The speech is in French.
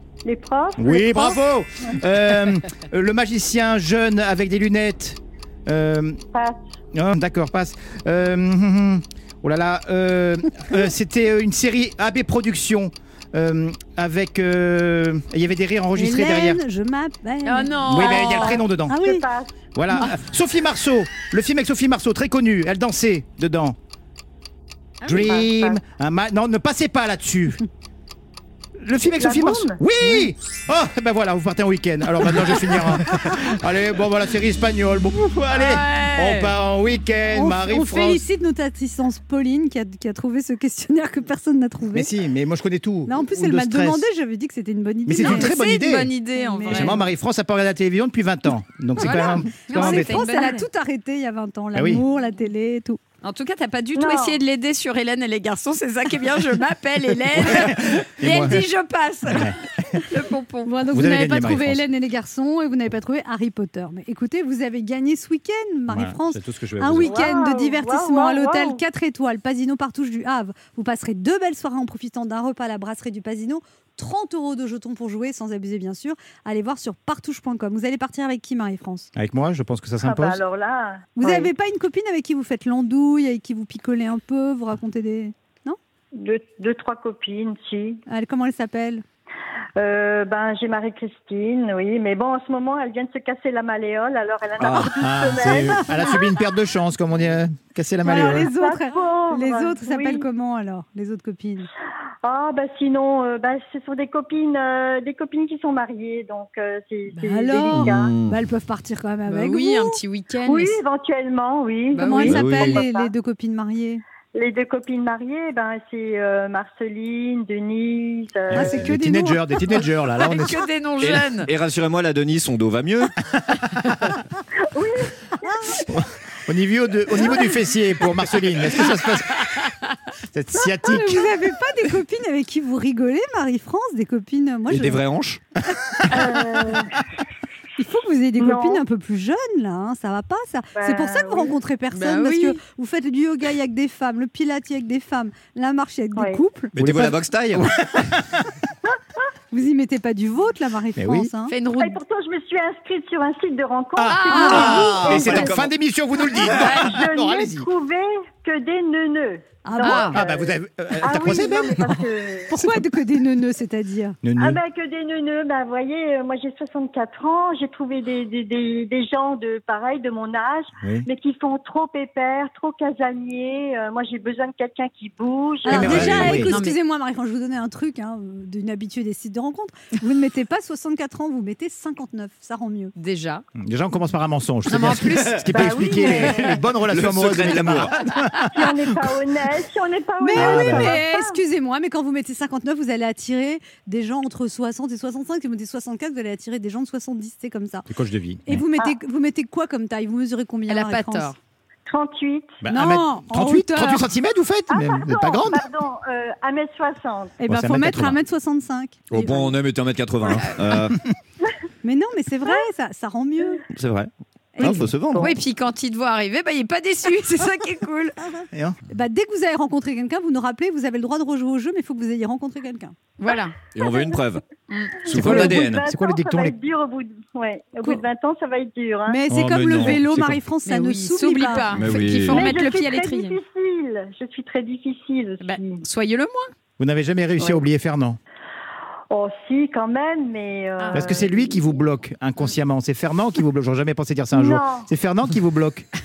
Les profs. Oui, les profs, bravo Euh, euh, Le magicien jeune avec des lunettes. Euh, Passe. oh, D'accord, passe. Euh, hum, hum. oh là là, euh, euh, c'était euh, une série AB Productions. euh, avec. euh, Il y avait des rires enregistrés derrière. Hélène, je m'appelle. Oh non. Oui, mais il y a le prénom dedans. Ah Je oui, passe. Voilà. Euh, Sophie Marceau, le film avec Sophie Marceau, très connu. Elle dansait dedans. Dream. un ma- Non, ne passez pas là-dessus. Le film avec La Sophie Boom Marceau. Oui Oh, ben voilà, vous partez en week-end. Alors maintenant, je vais finir. hein. Allez, bon, voilà, série espagnole. Bon, allez, Ouais. on part en week-end, on, on Marie-France. félicite notre assistance Pauline qui a, qui a trouvé ce questionnaire que personne n'a trouvé. Mais si, mais moi, je connais tout. Là, en plus, Ou elle de m'a stress. demandé, j'avais dit que c'était une bonne idée. Mais c'est une Mais très bonne idée. C'est une bonne idée en Mais- vrai. Franchement, Marie-France n'a pas regardé la télévision depuis 20 ans. Donc, c'est Voilà. quand même, c'est quand Non, même c'est embêtant. France, C'était une elle bonne a idée. tout arrêté il y a 20 ans. Ah oui. L'amour, la télé, tout. En tout cas, t'as pas du tout Non. essayé de l'aider sur Hélène et les garçons. C'est ça qui est bien. Je m'appelle Hélène. Et, Et moi- elle dit je passe. Le pompon. Bon, donc Vous vous, avez n'avez pas gagné, trouvé Marie-France. Hélène et les garçons et vous n'avez pas trouvé Harry Potter. Mais écoutez, vous avez gagné ce week-end, Voilà, Marie-France. c'est tout ce que je vais Un vous dire. week-end de Waouh, divertissement waouh, à l'hôtel waouh. 4 étoiles, Pasino Partouche du Havre. Vous passerez deux belles soirées en profitant d'un repas à la brasserie du Pasino. 30 euros de jetons pour jouer, sans abuser bien sûr. Allez voir sur partouche.com. Vous allez partir avec qui, Marie-France Avec moi, je pense que ça Ah bah s'impose. alors là. Vous oui. n'avez pas une copine avec qui vous faites l'andouille, avec qui vous picolez un peu, vous racontez des. deux, deux, trois copines, si. Elle- comment elle s'appelle Euh, ben, j'ai Marie-Christine, oui. Mais bon, en ce moment, elle vient de se casser la malléole, alors elle en a Ah, pour douze ah, semaines. c'est- elle a subi une perte de chance, comme on dit, euh, casser la Alors, malléole. les autres, La pauvre, les autres s'appellent oui. comment alors Les autres copines Ah, ben sinon, euh, ben, ce sont des copines, euh, des copines qui sont mariées, donc euh, c'est Bah c'est alors délicat. Mmh. Bah, Elles peuvent partir quand même Bah avec oui, vous. un petit week-end. Oui, mais- éventuellement, oui. Bah Comment oui. elles Bah oui. s'appellent les, Pourquoi pas. les deux copines mariées Les deux copines mariées, ben c'est euh, Marceline, Denise. euh, Ah, c'est que des des noms. teenagers, des teenagers là. là on Avec est- que des noms Et, jeunes. et rassurez-moi, la Denis, son dos va mieux. Au niveau, de- au niveau du fessier pour Marceline, est-ce que ça se passe Cette Ah, mais sciatique. Vous n'avez pas des copines avec qui vous rigolez, Marie-France Des copines. Moi, et je- des vraies hanches. euh, Il faut que vous ayez des Non. copines un peu plus jeunes, là. hein, Ça va pas, ça. C'est pour ça que vous oui. rencontrez personne, Bah parce oui. que vous faites du yoga il y a que des femmes, le pilate il y a que des femmes, la marche il y a que Ouais. des couples. Mettez-vous pas- la box taille. Vous y mettez pas du vôtre, la Mais Marie-France. oui. hein. Fais une Ah, Et route. pourtant, je me suis inscrite sur un site de rencontre. Ah, Ah, Et c'est voilà en comment- fin d'émission, vous nous le dites. Ah, je Alors, n'ai allez-y. trouvé que des neuneux. Ah Donc, bon Ah. Ah bah vous avez. euh, ah T'as oui, croisé non, même mais parce que- Pourquoi de que des neuneux, c'est-à-dire Ah ben que des neuneux, ben vous voyez, euh, moi j'ai 64 ans, j'ai trouvé des, des, des, des gens de pareil, de mon âge, Oui. mais qui font trop pépère, trop casanier. Euh, moi j'ai besoin de quelqu'un qui bouge. Alors mais- Ah, déjà, oui, oui. écoute, Non, mais- excusez-moi Marie, quand je vous donnais un truc hein, d'une habituée des sites de rencontres, vous ne mettez pas 64 ans, vous mettez 59, ça rend mieux. Déjà. Déjà, on commence par un mensonge. C'est Non, mais bien en ce qui- ce qui peut Bah oui, expliquer les- les, mais- bonnes Le relations amoureuses secret avec de l'amour. l'amour. si on n'est pas honnête, si on n'est pas Mais honnête. oui, ça va mais Ah, bah. pas. excusez-moi, mais quand vous mettez 59, vous allez attirer des gens entre 60 et 65. Si vous mettez 64, vous allez attirer des gens de 70, c'est comme ça. C'est coach de vie. Ah. Et vous mettez, vous mettez quoi comme taille Vous mesurez combien Elle a Marie pas France tort. 38. Bah, Non, un mètre- en 38, hauteur. 38 cm vous faites Mais Vous n'êtes pas Pardon, grande Pardon, euh, 1m60. Eh Bon, ben, c'est faut 1m80. mettre 1m65. Au bon, on aime était 1m80. hein. Euh, Mais non, mais c'est vrai, ça, ça rend mieux. c'est vrai. Et- Il faut se vendre. Oui, et puis quand il te voit arriver, bah, il n'est pas déçu. C'est ça qui est cool. Et hein Bah, dès que vous avez rencontré quelqu'un, vous nous rappelez, vous avez le droit de rejouer au jeu, mais il faut que vous ayez rencontré quelqu'un. Voilà. Et on veut une preuve. Mm. Mm. C'est Sous quoi forme le- d'ADN. C'est quoi le dicton, Ça va les- être dur au bout de, ouais, au Quoi bout de 20 ans, ça va être dur. Hein. Mais Oh, c'est comme mais le non, vélo, c'est quoi Marie-France, ça Mais ne oui, s'oublie pas. Mais Faut- oui. Qu'il faut Mais mettre je le suis pied à très l'étrier. difficile. Je suis très difficile aussi. Bah, soyez le moins. Vous n'avez jamais réussi à oublier Fernand. Oh si, quand même, mais... euh, Parce que c'est lui qui vous bloque inconsciemment. C'est Fernand qui vous bloque. J'aurais jamais pensé dire ça un jour. Non. C'est Fernand qui vous bloque.